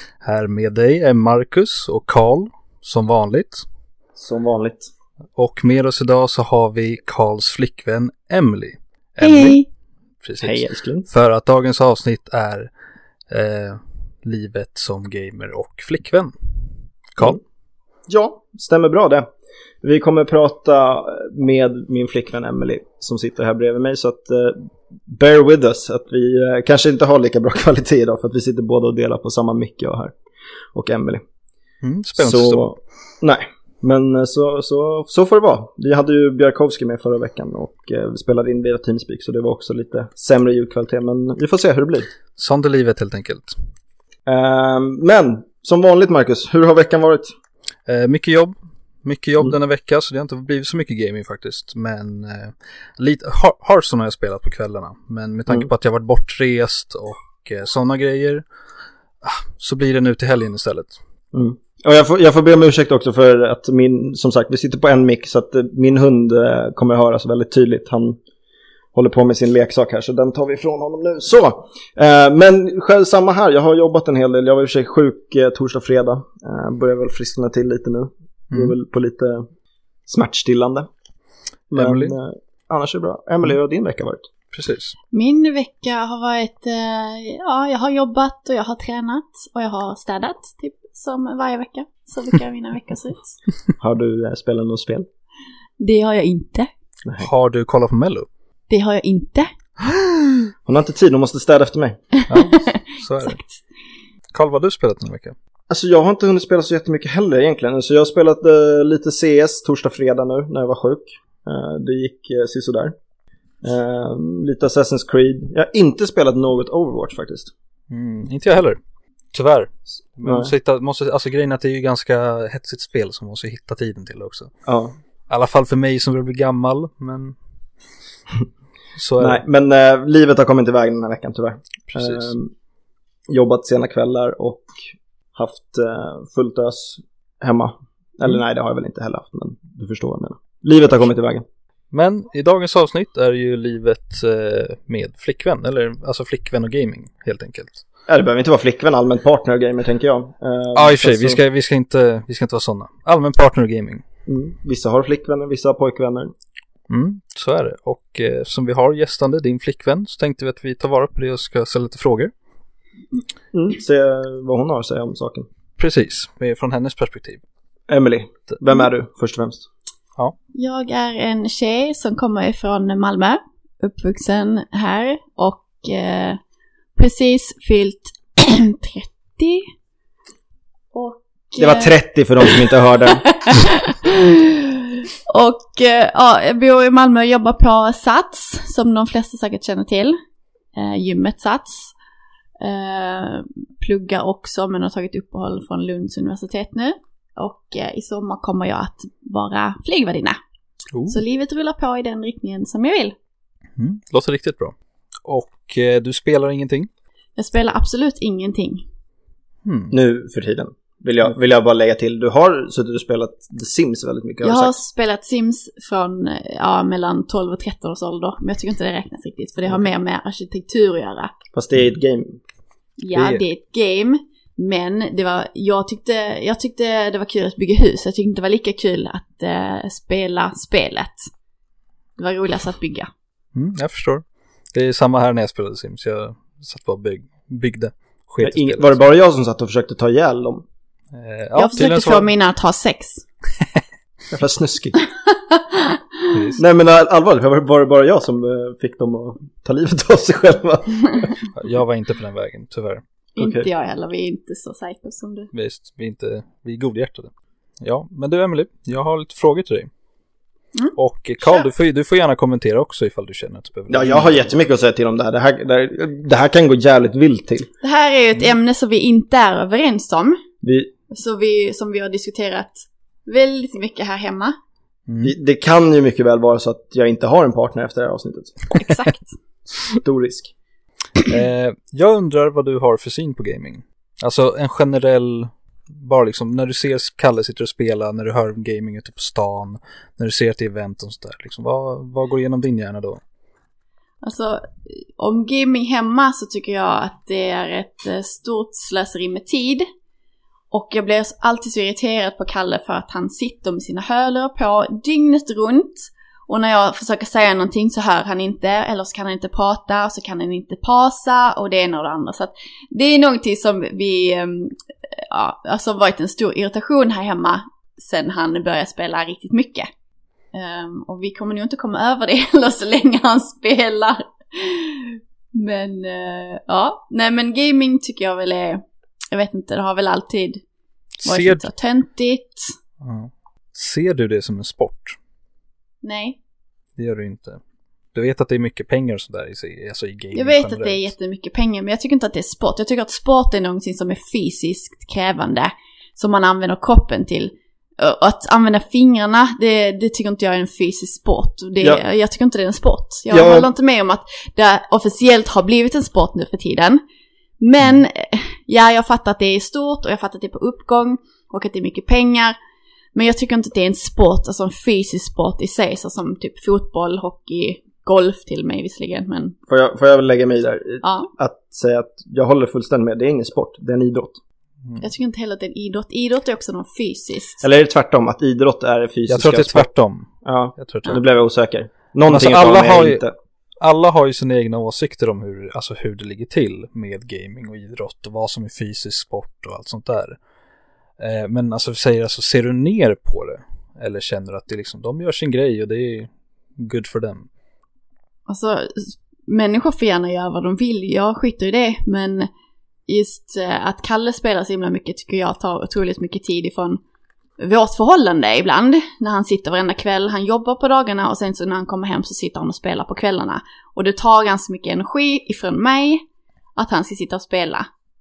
Här med dig är Marcus och Karl, som vanligt. Som vanligt. Och med oss idag så har vi Karls flickvän Emily. Hej, hej. Precis. Hej älskling. För att dagens avsnitt är eh, Livet som Gamer och flickvän. Karl? Ja, stämmer bra det. Vi kommer prata med min flickvän Emily som sitter här bredvid mig så att eh, bear with us att vi eh, kanske inte har lika bra kvalitet idag för att vi sitter båda och delar på samma mick jag här och Emily. Mm, spännande historia. Så, nej, men eh, så, så, så får det vara. Vi hade ju Bjarkowski med förra veckan och eh, vi spelade in via Teamspeak så det var också lite sämre ljudkvalitet men vi får se hur det blir. Sånt är livet helt enkelt. Ehm, men som vanligt Marcus, hur har veckan varit? Eh, mycket jobb. Mycket jobb Mm. denna vecka, så det har inte blivit så mycket gaming faktiskt. Men eh, lite, Har- Hearthstone har jag spelat på kvällarna. Men med tanke Mm. på att jag varit bortrest och eh, sådana grejer, ah, så blir det nu till helgen istället. Mm. Och jag får, jag får be om ursäkt också för att min, som sagt, vi sitter på en mick så att eh, min hund eh, kommer höras väldigt tydligt. Han håller på med sin leksak här så den tar vi ifrån honom nu. Så! Eh, men själv samma här, jag har jobbat en hel del. Jag var i och för sig sjuk eh, torsdag och fredag. Eh, börjar väl friskna till lite nu. Går Mm. väl på lite smärtstillande. Men Emily? eh, annars är det bra. Emily, hur har din vecka varit? Precis. Min vecka har varit, eh, ja jag har jobbat och jag har tränat och jag har städat typ som varje vecka. Så brukar mina veckor se ut. Har du eh, spelat något spel? Det har jag inte. Nej. Har du kollat på Mello? Det har jag inte. Hon har inte tid, hon måste städa efter mig. Ja, så är det. Exakt. Karl, vad har du spelat den här veckan? Alltså jag har inte hunnit spela så jättemycket heller egentligen. Så jag har spelat eh, lite CS torsdag, fredag nu när jag var sjuk. Eh, det gick eh, sisådär. Eh, lite Assassin's Creed. Jag har inte spelat något Overwatch faktiskt. Mm, inte jag heller. Tyvärr. Men Nej. måste hitta, måste, alltså grejen är att det är ju ganska hetsigt spel som man måste hitta tiden till också. I Ja. alla fall för mig som börjar bli gammal, men... Så är Nej, det. men eh, livet har kommit iväg den här veckan tyvärr. Precis. Eh, jobbat sena kvällar och haft eh, fullt ös hemma. Eller Mm. nej, det har jag väl inte heller haft, men du förstår vad jag menar. Livet har kommit i vägen. Men i dagens avsnitt är ju livet eh, med flickvän, eller alltså flickvän och gaming helt enkelt. Ja, det Äh, behöver inte vara flickvän, allmänt partner och gamer tänker jag. Eh, Ja, alltså- i och för sig, så- vi ska, vi, ska inte, vi ska inte vara sådana. Allmän partner och gaming. Mm. Vissa har flickvänner, vissa har pojkvänner. Mm, så är det. Och eh, som vi har gästande, din flickvän, så tänkte vi att vi tar vara på det och ska ställa lite frågor. Mm. Se vad hon har att säga om saken. Precis, eh, från hennes perspektiv. Emily, vem är du först och främst? Jag är en tjej som kommer ifrån Malmö, uppvuxen här och eh, precis fyllt 30. Och, Det var eh, 30 för de som inte hörde. och eh, ja, jag bor i Malmö och jobbar på Sats, som de flesta säkert känner till. Eh, gymmet Sats. Eh, pluggar också, men har tagit uppehåll från Lunds universitet nu. Och eh, i sommar kommer jag att vara flygvärdinna. Oh. Så livet rullar på i den riktningen som jag vill. Mm, låter riktigt bra. Och eh, du spelar ingenting? Jag spelar absolut ingenting. Hmm. nu för tiden. Vill jag, vill jag bara lägga till, du har suttit och spelat The Sims väldigt mycket. Jag har du har sagt. spelat Sims från eh, ja, mellan 12 och 13 års ålder, men jag tycker inte det räknas riktigt för det har mer med arkitektur att göra. Fast det är ett game. Ja, Det- det är ett game, men det var, jag, tyckte, jag tyckte det var kul att bygga hus. Jag tyckte inte det var lika kul att eh, spela spelet. Det var roligast att bygga. Mm, jag förstår. Det är samma här när jag spelade Sims. Jag satt bara och bygg, byggde. Sket i Men ing- spelet. Var det bara jag som satt och försökte ta ihjäl dem? Eh, ja, tydligen jag försökte så få var- mina att ha sex. Jävla snuskig. Precis. Nej men all- allvarligt, var det- var det bara jag som eh, fick dem att ta livet av sig själva? Jag var inte på den vägen, tyvärr. Inte Okej. jag heller, vi är inte så säkra som du. Visst, vi är, inte, vi är godhjärtade. Ja, men du Emily, jag har lite frågor till dig. Mm. Och eh, Carl, Kör. du får, du får gärna kommentera också ifall du känner att du behöver... Ja, jag har jättemycket att säga till om det här. Det här, det här, det här kan gå jävligt vilt till. Det här är ju ett Mm. ämne som vi inte är överens om. Vi, Så vi, som vi har diskuterat väldigt mycket här hemma. Mm. vi, det kan ju mycket väl vara så att jag inte har en partner efter det här avsnittet. Exakt. Stor risk. Eh, jag undrar vad du har för syn på gaming. Alltså en generell, bara liksom när du ser Kalle sitter och spela, när du hör om gaming ute på stan, när du ser att det är event och sådär, liksom, vad, vad går igenom din hjärna då? Alltså, Om gaming hemma så tycker jag att det är ett eh, stort slöseri med tid. Och jag blir alltid så irriterad på Kalle för att han sitter med sina hörlurar på dygnet runt. Och när jag försöker säga någonting så hör han inte, eller så kan han inte prata, och så kan han inte pausa och det ena och det andra. Så att det är någonting som vi, ehm, ja, alltså varit en stor irritation här hemma sen han började spela riktigt mycket. Ehm, och vi kommer nog inte komma över det heller så länge han spelar. Men eh, ja, nej men gaming tycker jag väl är, jag vet inte, det har väl alltid varit Ser, lite så töntigt. ja. Ser du det som en sport? Nej, Det gör du inte. Du vet att det är mycket pengar och sådär i, sig- alltså i gaming jag vet att generellt. det är jättemycket pengar men jag tycker inte att det är sport. Jag tycker att sport är någonting som är fysiskt krävande. Som man använder kroppen till. Och att använda fingrarna, det, det tycker inte jag är en fysisk sport. Det, Ja. Jag tycker inte det är en sport. Jag Ja. håller inte med om att det officiellt har blivit en sport nu för tiden. Men eh, ja, jag fattar att det är stort och jag fattar att det är på uppgång och att det är mycket pengar. Men jag tycker inte att det är en sport, alltså en fysisk sport i sig, så som typ fotboll, hockey, golf till mig visserligen, men Får jag, får jag väl lägga mig i där? ja. Att säga att jag håller fullständigt med, det är ingen sport, det är en idrott. Mm. Jag tycker inte heller att det är en idrott. Idrott är också något fysiskt. Eller är det tvärtom, att idrott är fysiska Jag tror att det är sport? tvärtom. Ja, Jag tror att det är nu blev jag osäker. Någonting Alltså, alla utav dem har är ju- inte. alla har ju sina egna åsikter om hur, alltså hur det ligger till med gaming och idrott och vad som är fysisk sport och allt sånt där. Eh, men alltså, vi säger, alltså, ser du ner på det? Eller känner att det liksom, de gör sin grej och det är good for them? Alltså, s- människor får gärna göra vad de vill. Jag skiter i det, men just eh, att Kalle spelar så himla mycket tycker jag tar otroligt mycket tid ifrån vårt förhållande ibland. När han sitter varenda kväll, han jobbar på dagarna och sen så när han kommer hem så sitter han och spelar på kvällarna. Och det tar ganska mycket energi ifrån mig att han ska sitta och spela.